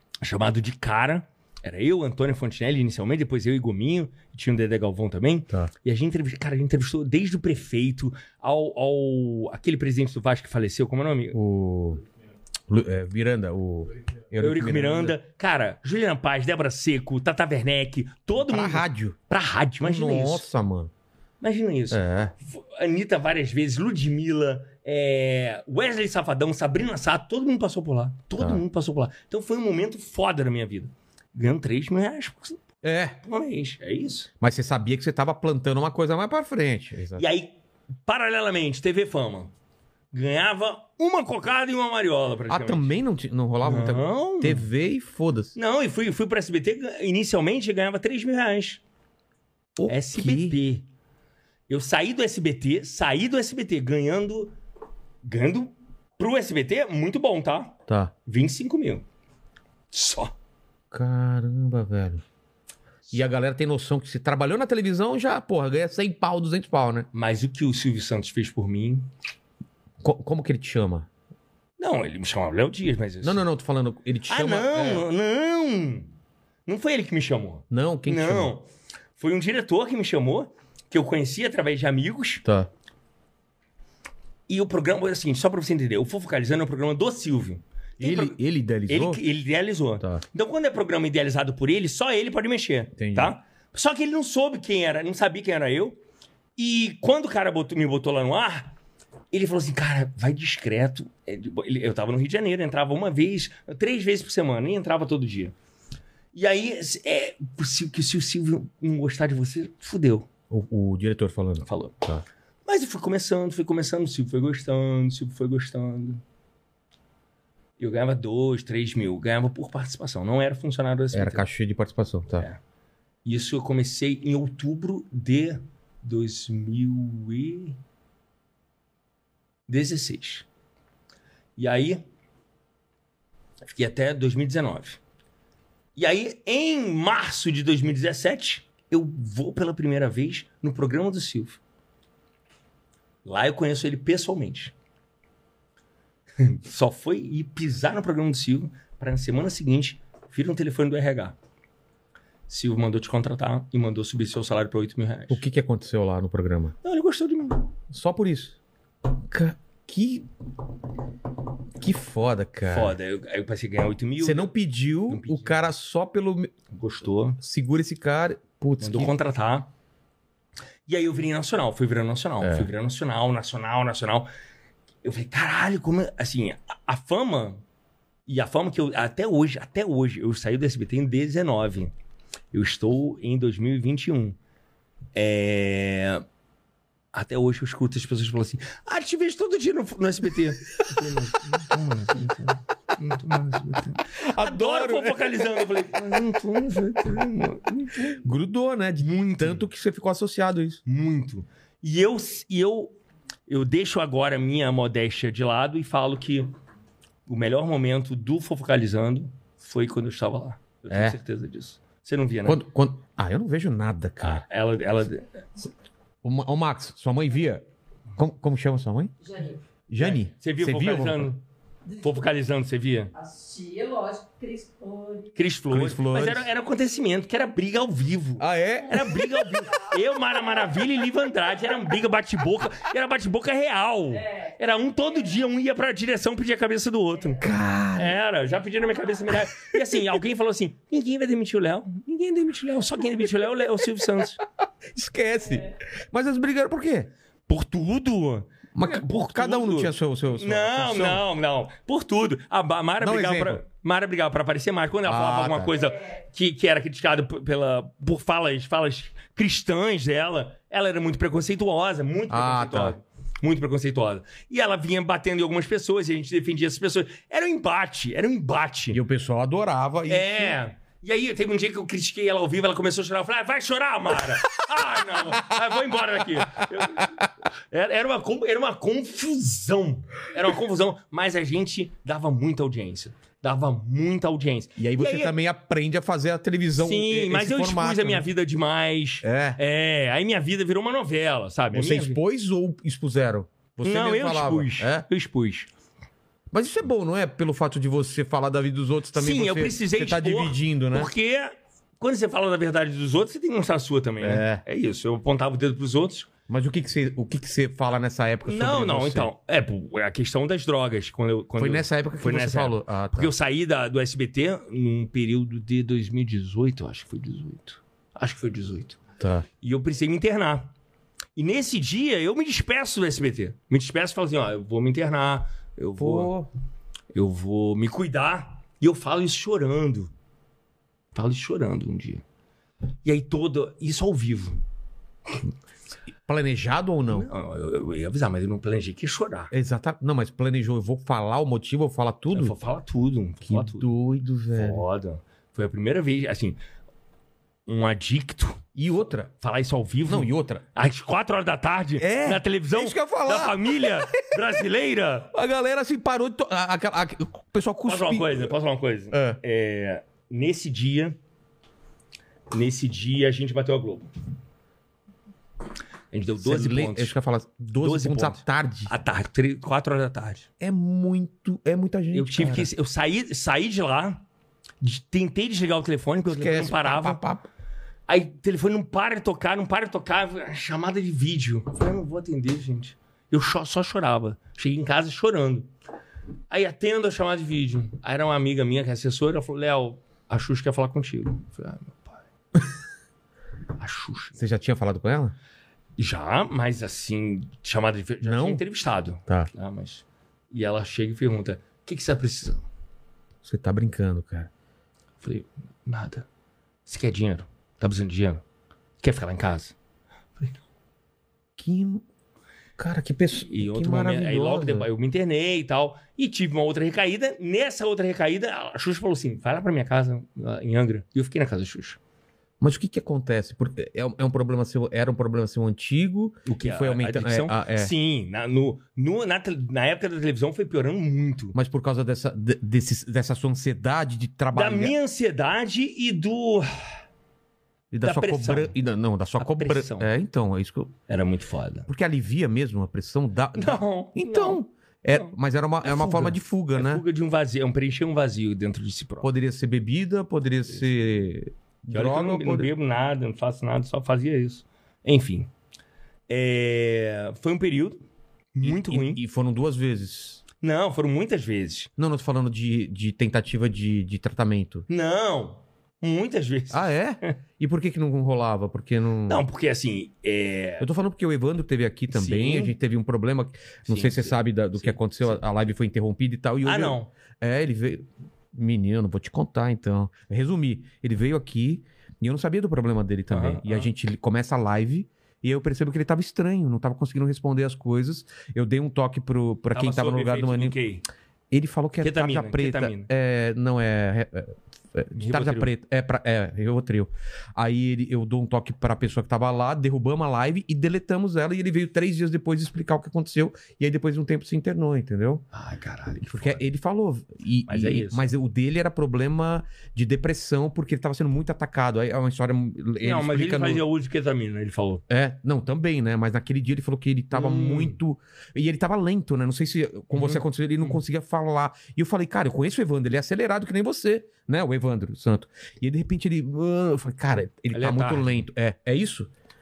chamado De Cara. Era eu, Antônio Fontinelli inicialmente, depois eu e Gominho, e tinha o Dedé Galvão também. Tá. E a gente entrevistou, cara, a gente entrevistou desde o prefeito ao, ao aquele presidente do Vasco que faleceu, como é o nome? O... Lu- é, Miranda, o... Eurico Miranda. Cara, Juliana Paz, Débora Seco, Tata Werneck, todo Pra mundo. rádio. Pra rádio, imagina Nossa, isso. mano. Imagina isso. É. Anitta várias vezes, Ludmilla, é, Wesley Safadão, Sabrina Sato, todo mundo passou por lá. Todo Tá. mundo passou por lá. Então foi um momento foda na minha vida. Ganhando 3 mil reais por É, por mês. É isso. mas você sabia que você estava plantando uma coisa mais pra frente. Exato. E aí, paralelamente, TV Fama. Ganhava uma cocada e uma mariola, Ah, praticamente. também não, ti- não rolava muita coisa? Não. TV e foda-se. Não, e fui, fui pra SBT, gan- inicialmente ganhava 3 mil reais. O quê? SBT. Eu saí do SBT, saí do SBT, ganhando. Ganhando pro SBT, muito bom, tá? Tá. 25 mil. Só. Caramba, velho. E a galera tem noção que se trabalhou na televisão, já, porra, ganha 100 pau, 200 pau, né? Mas o que o Silvio Santos fez por mim. Co- como que ele te chama? Não, ele me chamava Léo Dias, mas. eu- Não, não, não, tô falando. Ele te Ah, chama. é, não, não! Não foi ele que me chamou. não, quem te chama? não. Foi um diretor que me chamou, que eu conheci através de amigos. Tá. E o programa, assim, só pra você entender, o Fofocalizando é um programa do Silvio. Tem Ele, pro- ele idealizou? Ele, que- ele idealizou. Tá. Então, quando é programa idealizado por ele, só ele pode mexer. Entendi. Tá? Só que ele não soube quem era, não sabia quem era eu. E quando o cara botou- me botou lá no ar, ele falou assim: cara, vai discreto. Ele- ele- Eu tava no Rio de Janeiro, entrava uma vez, três vezes por semana, nem entrava todo dia. E aí, se- é, se, que se o Silvio não gostar de você, fudeu, O, o diretor falando. falou. Tá. Mas eu fui começando, fui começando, o Silvio foi gostando, o Silvio foi gostando. Eu ganhava dois, três mil, ganhava por participação, não era funcionário do Era SBT. cachê de participação, tá. É. Isso eu comecei em outubro de 2016. E aí, fiquei até 2019. E aí, em março de 2017, eu vou pela primeira vez no programa do Silvio. Lá eu conheço ele pessoalmente. Só foi ir pisar no programa do Silvio para na semana seguinte vir um telefone do RH. Silvio mandou te contratar e mandou subir seu salário para 8 mil reais. O que que aconteceu lá no programa? Não, ele gostou de mim. Só por isso. Ca- Que. Que foda, cara. Foda. Eu, aí eu passei a ganhar 8 mil. Você não pediu, Não pedi. o cara só pelo. Gostou. Segura esse cara. Putz, Mandou que... contratar. E aí eu virei nacional. Fui virando nacional. É. Fui virando nacional, nacional, nacional. Eu falei, caralho, como... é- Assim, a, a fama... E a fama que eu... Até hoje, até hoje. Eu saí do SBT em 19. Eu estou em 2021. É... Até hoje eu escuto as pessoas falando assim: Ah, te vejo todo dia no, no SBT. Eu falei, não, não tô mais, não tô mais, não tô mais no SBT. Adoro fofocalizando. Eu falei, mas não tô no SBT, mano. Não tô Grudou, né? De tanto que você ficou associado a isso. muito. E eu, e eu, eu deixo agora a minha modéstia de lado e falo que o melhor momento do Fofocalizando foi quando eu estava lá. Eu tenho É? certeza disso. Você não via, né? Quando, quando... Ah, eu não vejo nada, cara. Ah, ela, ela, Ô, Ma- ô, Max, sua mãe via. Como, como chama sua mãe? Jane, Jani. É, você viu Fofocalizando? Fofocalizando, você via? assistia, é lógico, Cris Poli. Cris Flores. Cris Flores. Mas era, era acontecimento, que era briga ao vivo. Ah, é? Era briga ao vivo. Eu, Mara Maravilha e Liva Andrade. Era um briga bate-boca. e Era bate-boca real. Era um todo dia, um ia pra direção pedir a cabeça do outro. Cara. Era, já pediram na minha cabeça milhares. E assim, alguém falou assim: ninguém vai demitir o Léo. Ninguém demite o Léo. Só quem demite o Léo é o Léo- é o Silvio Santos. Esquece. Mas eles brigaram por quê? Por tudo. Mas ca- por cada um não tudo. tinha seu. seu, sua Não, função? não, não. Por tudo. A Ba- Mara Dá um brigava, exemplo. pra, Mara brigava pra aparecer mais. Quando ela Ah, falava alguma tá. coisa que, que era criticada p- pela, por falas, falas cristãs dela, ela era muito preconceituosa, muito Ah, preconceituosa. Muito preconceituosa. E ela vinha batendo em algumas pessoas e a gente defendia essas pessoas. Era um embate, era um embate. E o pessoal adorava. E... É. E aí, teve um dia que eu critiquei ela ao vivo, ela começou a chorar. Eu falei, ah, vai chorar, Mara. ah, não. Ah, vou embora daqui. Eu- Era, era uma, con- era uma confusão. Era uma confusão. Mas a gente dava muita audiência. Dava muita audiência. E aí você também aprende a fazer a televisão. é Sim, e- mas esse eu expus formato, a minha né? vida demais. É. É, aí minha vida virou uma novela, sabe? A Você minha vi- expôs ou expuseram? Você Não, mesmo eu falava. expus. É? Eu expus. Mas isso é bom, não é? Pelo fato de você falar da vida dos outros também. Sim, você, eu precisei Você tá expor, dividindo, né? Porque quando você fala da verdade dos outros, você tem que mostrar a sua também, né? É isso. Eu apontava o dedo pros outros. Mas o que, que, você, o que, que você fala nessa época sobre Não, não, você? então. É, pô, é a questão das drogas. Quando eu, quando assim? Foi eu- nessa época que foi você nessa falou. Ah, tá. Porque eu saí da- do SBT num período de 2018, eu acho que foi 18. Acho que foi 18. Tá. E eu precisei me internar. E nesse dia eu me despeço do SBT. Me despeço e falo assim: ó, eu vou me internar, eu vou, Pô, eu vou me cuidar. E eu falo isso chorando. Falo isso chorando um dia. E aí todo. Isso ao vivo. planejado ou não? Não, eu, eu ia avisar, mas eu não planejei que ia chorar. Exatamente. Não, mas planejou. Eu vou falar o motivo, eu vou falar Eu tudo? vou falar tudo. um Vou Que falar tudo. doido, velho. Foda. Foi a primeira vez, assim, um adicto E outra? falar isso ao vivo. Não, e outra? Às quatro horas da tarde, É, na televisão é isso que eu ia falar. da família brasileira. A galera assim parou de. To... a- a- a- o pessoal Posso cuspiu. falar uma coisa? Posso falar uma coisa? É. É, nesse dia, nesse dia a gente bateu a Globo. A gente deu 12 Você lê- pontos. Acho que eu ia falar 12, 12 pontos, pontos. à tarde. À tarde, tre- quatro horas da tarde. É muito. É muita gente. eu tive cara. que. Eu saí, saí de lá, de- tentei desligar o telefone, porque o telefone não Esquece. parava. Pá, pá, pá. Aí o telefone não para de tocar, não para de tocar, é chamada de vídeo. Eu falei, eu não vou atender, gente. Eu cho- só chorava. Cheguei em casa chorando. Aí atendo a chamada de vídeo. Aí era uma amiga minha que é assessora, ela falou, Léo, a Xuxa quer falar contigo. Eu falei, ai, meu pai. a Xuxa. Você já tinha falado com ela? Já, mas assim, chamada de vídeo, já Não? tinha entrevistado. Tá. Ah, mas... E ela chega e pergunta, o que, que você tá precisando? Você tá brincando, cara. Eu falei, nada. Você quer dinheiro? Tá precisando de dinheiro? Quer ficar lá em casa? Que. Cara, que pessoa. E que outro momento, aí logo maravilhosa. depois eu me internei e tal. E tive uma outra recaída. Nessa outra recaída, a Xuxa falou assim: vai lá pra minha casa lá em Angra. E eu fiquei na casa da Xuxa. Mas o que que acontece? Porque é um, é um problema seu, era um problema seu antigo O que? que foi aumentando. adicção? é, a- é. Sim, na, no, no- na, tele- na época da televisão foi piorando muito. Mas por causa dessa, de- desse, dessa sua ansiedade de Da trabalhar minha ansiedade e do. e da, da sua pressão. cobrança. Não, da sua A cobrança. pressão. É, então, é isso que eu. Era muito foda. Porque alivia mesmo a pressão da. da- Não. Então. é- não. Mas era uma, era uma fuga. forma de fuga, não. né? É fuga de um vazio, é um preencher um vazio dentro de si próprio. Poderia ser bebida, poderia ser. Que olha que eu Droga, não, não pode- bebo nada, não faço nada, só fazia isso. Enfim. É, Foi um período muito e, ruim. E foram duas vezes. Não, foram muitas vezes. Não, não tô falando de, de tentativa de, de tratamento. Não, muitas vezes. Ah, é? E por que que não rolava? Porque não. Não, porque assim, é... Eu tô falando porque o Evandro teve aqui também, Sim. a gente teve um problema. Não Sim, sei se você sim. sabe da- do Sim, que aconteceu, sim. a live foi interrompida e tal. E assim, Ah, hoje- não. É, ele veio. Menino, vou te contar então. Resumir, ele veio aqui e eu não sabia do problema dele também. Aham, e a aham. gente li- começa a live e eu percebo que ele tava estranho, não tava conseguindo responder as coisas. Eu dei um toque pro, pra quem tava no sob lugar do efeito Maninho. quê? Ele falou que é Ketamina, tarja preta. ketamina. É, não é. é, é, Rivotril. tarja preta. É, pra, é, Rivotril. Aí ele, eu dou um toque pra pessoa que tava lá, derrubamos a live e deletamos ela. E ele veio três dias depois explicar o que aconteceu. E aí depois de um tempo se internou, entendeu? Ai, caralho. que Porque foda. ele falou. e- Mas e- é isso. Mas o dele era problema de depressão, porque ele tava sendo muito atacado. Aí é uma história. Ele não, mas ele explica no- fazia uso de ketamina, ele falou. É, não, também, né? Mas naquele dia ele falou que ele tava Hum. Uhum. muito. E ele tava lento, né? Não sei se com você aconteceu, ele não Hum. conseguia falar. E eu falei, cara, eu conheço o Evandro, ele é acelerado que nem você, né? O Evandro Santo. E aí, de repente ele. ah, Eu falei, cara, ele Ele tá é muito tarde. lento. É, é isso?